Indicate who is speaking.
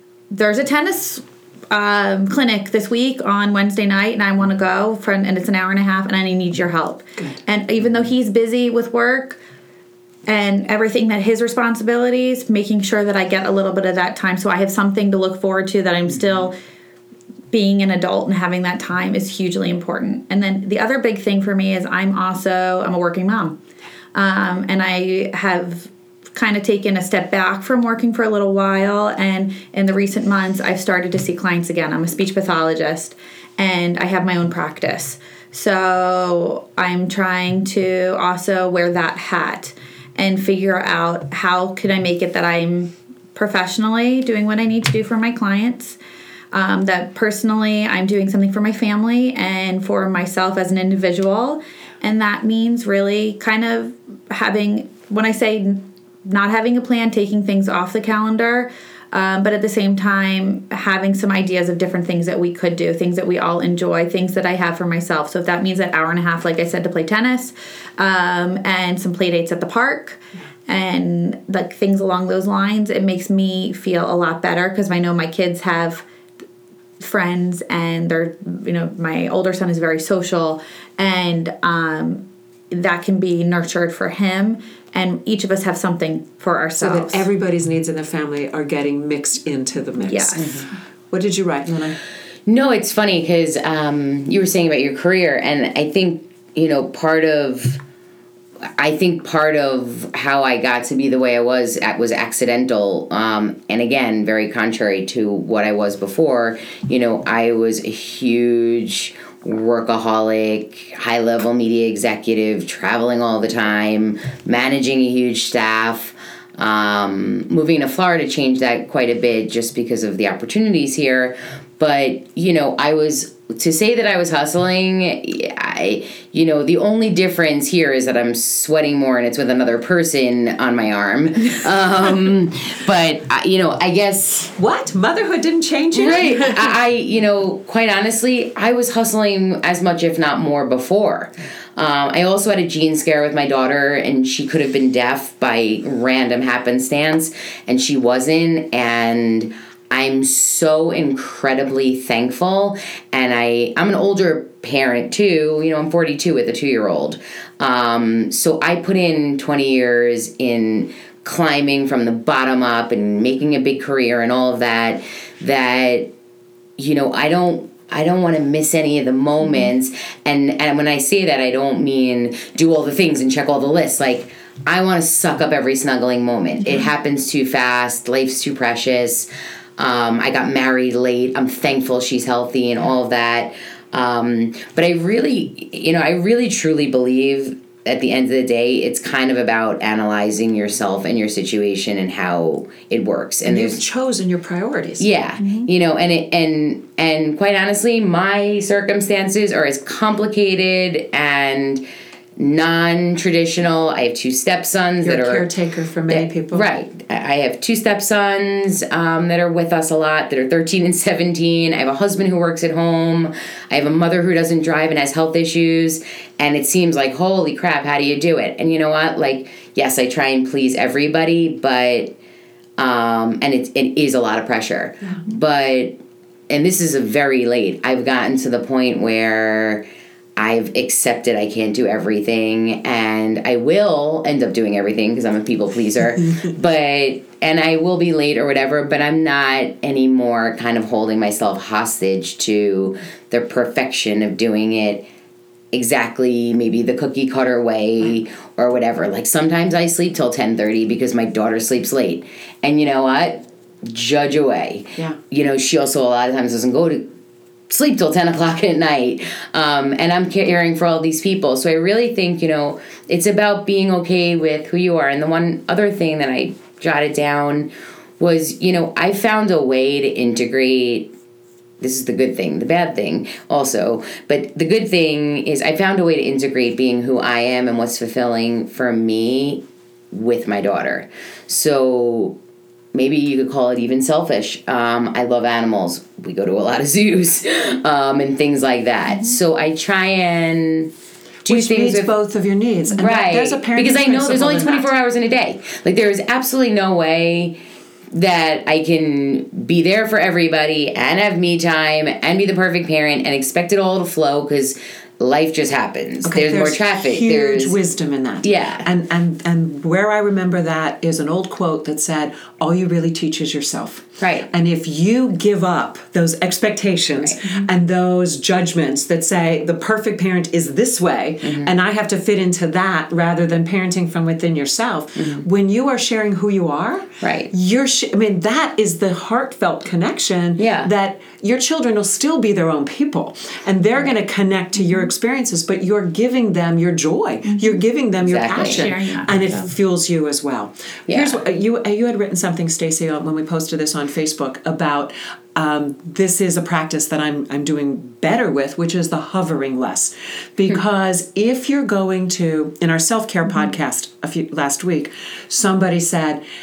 Speaker 1: there's a tennis um, clinic this week on Wednesday night, and I want to go for, and it's an hour and a half, and I need your help. And even though he's busy with work, and everything that his responsibilities, making sure that I get a little bit of that time so I have something to look forward to that I'm still being an adult and having that time is hugely important. And then the other big thing for me is I'm also I'm a working mom. Um, and I have kind of taken a step back from working for a little while and in the recent months I've started to see clients again. I'm a speech pathologist and I have my own practice. So I'm trying to also wear that hat and figure out how can I make it that I'm professionally doing what I need to do for my clients. Um, that personally, I'm doing something for my family and for myself as an individual. And that means really kind of having, when I say not having a plan, taking things off the calendar, um, but at the same time, having some ideas of different things that we could do, things that we all enjoy, things that I have for myself. So if that means that hour and a half, like I said, to play tennis, um, and some play dates at the park, and like things along those lines, it makes me feel a lot better because I know my kids have friends and they're you know my older son is very social and um that can be nurtured for him and each of us have something for ourselves
Speaker 2: So
Speaker 1: ourselves
Speaker 2: that everybody's needs in the family are getting mixed into the mix.
Speaker 1: Yes.
Speaker 2: What did you write, Lena?
Speaker 3: No, it's funny because um, you were saying about your career, and I think you know part of. I think part of how I got to be the way I was at was accidental, um, and again, very contrary to what I was before. You know, I was a huge workaholic, high level media executive, traveling all the time, managing a huge staff. Um, moving to Florida changed that quite a bit just because of the opportunities here. But, you know, I was, to say that I was hustling, I, you know, the only difference here is that I'm sweating more and it's with another person on my arm. Um, but, I, you know, I guess.
Speaker 2: What? Motherhood didn't change you?
Speaker 3: Right. I, I, you know, quite honestly, I was hustling as much, if not more, before. Um, I also had a gene scare with my daughter, and she could have been deaf by random happenstance, and she wasn't. And I'm so incredibly thankful. And I, I'm an older parent too. You know, I'm 42 with a two year old. Um, so I put in 20 years in climbing from the bottom up and making a big career and all of that. That you know, I don't I don't want to miss any of the moments. And and when I say that, I don't mean do all the things and check all the lists. Like I want to suck up every snuggling moment. It happens too fast. Life's too precious. Um, I got married late. I'm thankful she's healthy and all of that. Um, but I really, you know, I really truly believe at the end of the day, it's kind of about analyzing yourself and your situation and how it works. And there's
Speaker 2: You've chosen your priorities.
Speaker 3: yeah, you know, and it and and quite honestly, my circumstances are as complicated and non-traditional. I have two stepsons
Speaker 2: You're
Speaker 3: that are
Speaker 2: caretaker for many people.
Speaker 3: Right. I I have two stepsons um, that are with us a lot that are 13 and 17. I have a husband who works at home. I have a mother who doesn't drive and has health issues. And it seems like, holy crap, how do you do it? And you know what? Like, yes, I try and please everybody, but, um, and it, it is a lot of pressure. But, and this is a very late, I've gotten to the point where I've accepted I can't do everything and I will end up doing everything because I'm a people pleaser. but and I will be late or whatever, but I'm not anymore kind of holding myself hostage to the perfection of doing it exactly maybe the cookie cutter way or whatever. Like sometimes I sleep till 10:30 because my daughter sleeps late. And you know what? Judge away.
Speaker 2: Yeah.
Speaker 3: You know, she also a lot of times doesn't go to sleep till 10 o'clock at night um, and i'm caring for all these people. So i really think you know it's about being okay with who you are. And the one other thing that i jotted down was you know i found a way to integrate this is the good thing the bad thing also but the good thing is i found a way to integrate being who i am and what's fulfilling for me with my daughter. So maybe you could call it even selfish. Um, I love animals. We go to a lot of zoos um, and things like that. So I try and do
Speaker 2: Which
Speaker 3: things with
Speaker 2: both of your needs. And
Speaker 3: right
Speaker 2: there's a parenting
Speaker 3: because I know there's only 24 hours in a day. Like there is absolutely no way that I can be there for everybody and have me time and be the perfect parent and expect it all to flow because life just happens.
Speaker 2: Okay,
Speaker 3: there's, more traffic.
Speaker 2: Huge
Speaker 3: there's
Speaker 2: wisdom in that.
Speaker 3: Yeah.
Speaker 2: And and and where I remember that is an old quote that said, "All you really teach is yourself."
Speaker 3: Right.
Speaker 2: And if you give up those expectations and those judgments that say the perfect parent is this way,
Speaker 3: Mm-hmm.
Speaker 2: and I have to fit into that rather than parenting from within yourself, when you are sharing who you are,
Speaker 3: Mm-hmm. Right.
Speaker 2: You're. Sh- I mean, that is the heartfelt connection.
Speaker 3: Yeah.
Speaker 2: That your children will still be their own people and they're going to connect to
Speaker 3: Mm-hmm.
Speaker 2: your experiences but you're giving them your joy. You're giving them your passion. And it fuels you as well.
Speaker 3: Yeah.
Speaker 2: here's what you you had written something stacy uh, when we posted this on facebook about um, this is a practice that I'm, I'm doing better with which is the hovering less. Because if you're going to in our self-care podcast a few last week somebody said